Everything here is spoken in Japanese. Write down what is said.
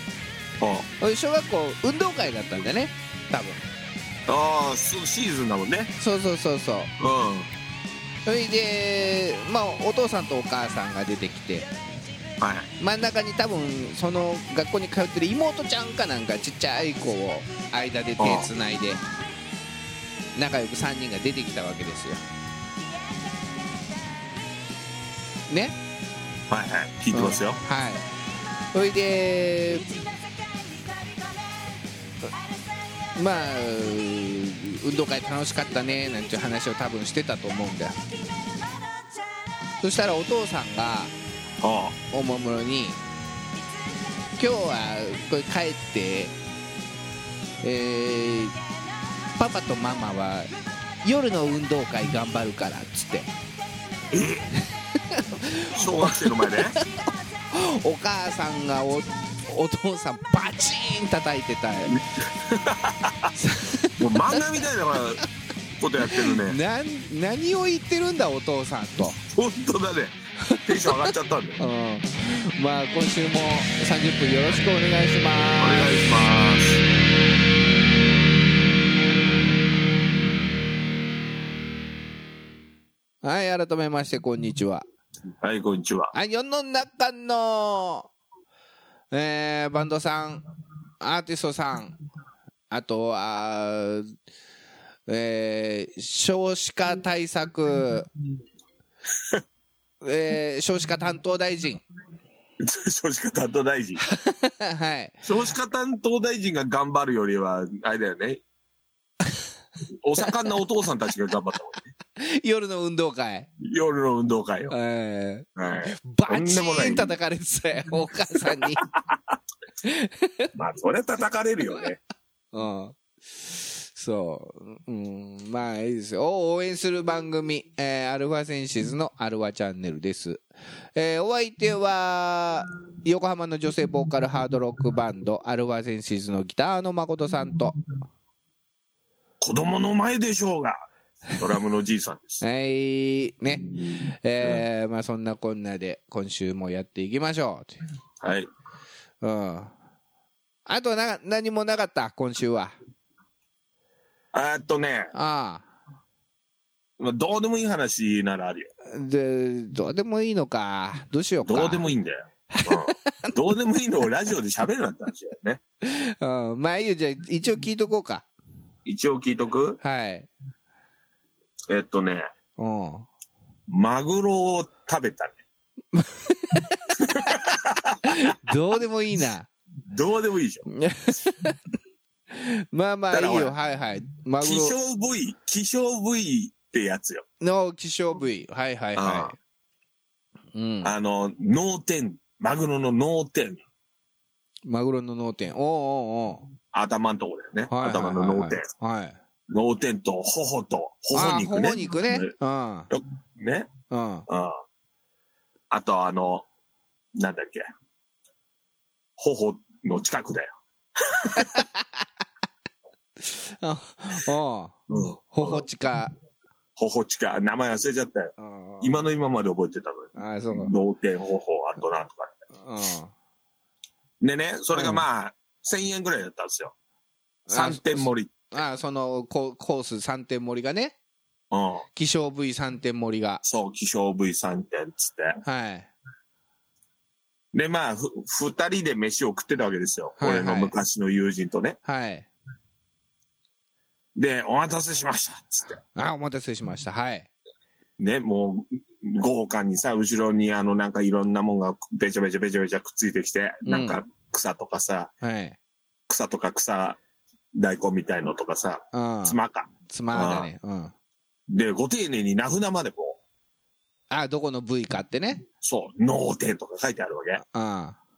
おい小学校運動会だったんだね多分ああそうシーズンだもんねそうそうそうそううんそれでまあお父さんとお母さんが出てきてはい真ん中に多分その学校に通ってる妹ちゃんかなんかちっちゃい子を間で手つないで仲良く3人が出てきたわけですよねはいはい聞いてますよ、はいそれでまあ運動会楽しかったねなんていう話を多分してたと思うんだよそしたらお父さんがあおもむろに今日はこれ帰って、えーパパとママは夜の運動会頑張るからっつってあ小学生の 前でお母さんがおお父さんバチーン叩いてたもう漫画みたいなことやってる ねなん何を言ってるんだお父さんと、本当だねテンション上がっちゃったんでうお願いん、まあ今週も30分よろしくお願いしますしますはい改めましてこんにちははいこんにちはあ世の中の、えーバンドさん、アーティストさん、あとは、えー少子化対策、えー少子化担当大臣、 少子化担当大臣はい、少子化担当大臣が頑張るよりはあれだよねお盛んなお父さんたちが頑張った方がい夜の運動会、い 夜の運動会を、えーはい、バチとんでもなーンい叩かれてたよ、お母さ んに。まあそれ叩かれるよねうんそう、うん、まあいいですよ。を応援する番組、えーアルファセンシズのアルファチャンネルです。えーお相手は、横浜の女性ボーカルハードロックバンド、アルファセンシズのギターの誠さんと、子供の前でしょうがドラムのじいさんで すはい、ね、えーまあそんなこんなで今週もやっていきましょうという。はいうん。あとな何もなかった今週はあーっとね、あまあどうでもいい話ならあるよ。あでどうでもいいのかどうしようかどうでもいい、いいんだよ。うんどうでもいいのをラジオで喋るなって話だよね。うん、まあいいよじゃあ一応聞いとこうか一応聞いとくはいえっとね、うんマグロを食べたね。どうでもいい などうでもいいでしょ。まあまあいいただほよらはいはいマグ希ロ少部位、希少部位ってやつよ。の希少部位はいはいあはいうんあの、脳天、マグロの脳天、マグロの脳天おうお頭のとこだよね。うおうはいはいはい頭の脳天。はいはい脳天と頬と、頬あ肉ほね。ほ肉ねうんね。うんうん。あと、あの、なんだっけ。頬の近くだよ。あおううん。ほほちか頬近、名前忘れちゃったよ。うん今の今まで覚えてたああそうのかよ。脳天、頬、あとなんとか。うんでね、それうがんまあ、1000円ぐらいだったんですよ。3点盛り。ああそのココース3点盛りがねうん。希少部位3点盛りがそう、希少部位3点っつって。はいで、まあ、ふ、二人で飯を食ってたわけですよ。はいはい俺の昔の友人とね。はいで、お待たせしましたっつって。あお待たせしましたはいね、もう、豪華にさ、後ろにあの、なんかいろんなもんがべちゃべちゃべちゃべちゃくっついてきて、うんなんか草とかさ、はい草とか草、大根みたいのとかさ、うんつまか。つまんだねうんで、ご丁寧に名札までも、あどこの部位かってねそう、脳天とか書いてあるわけ。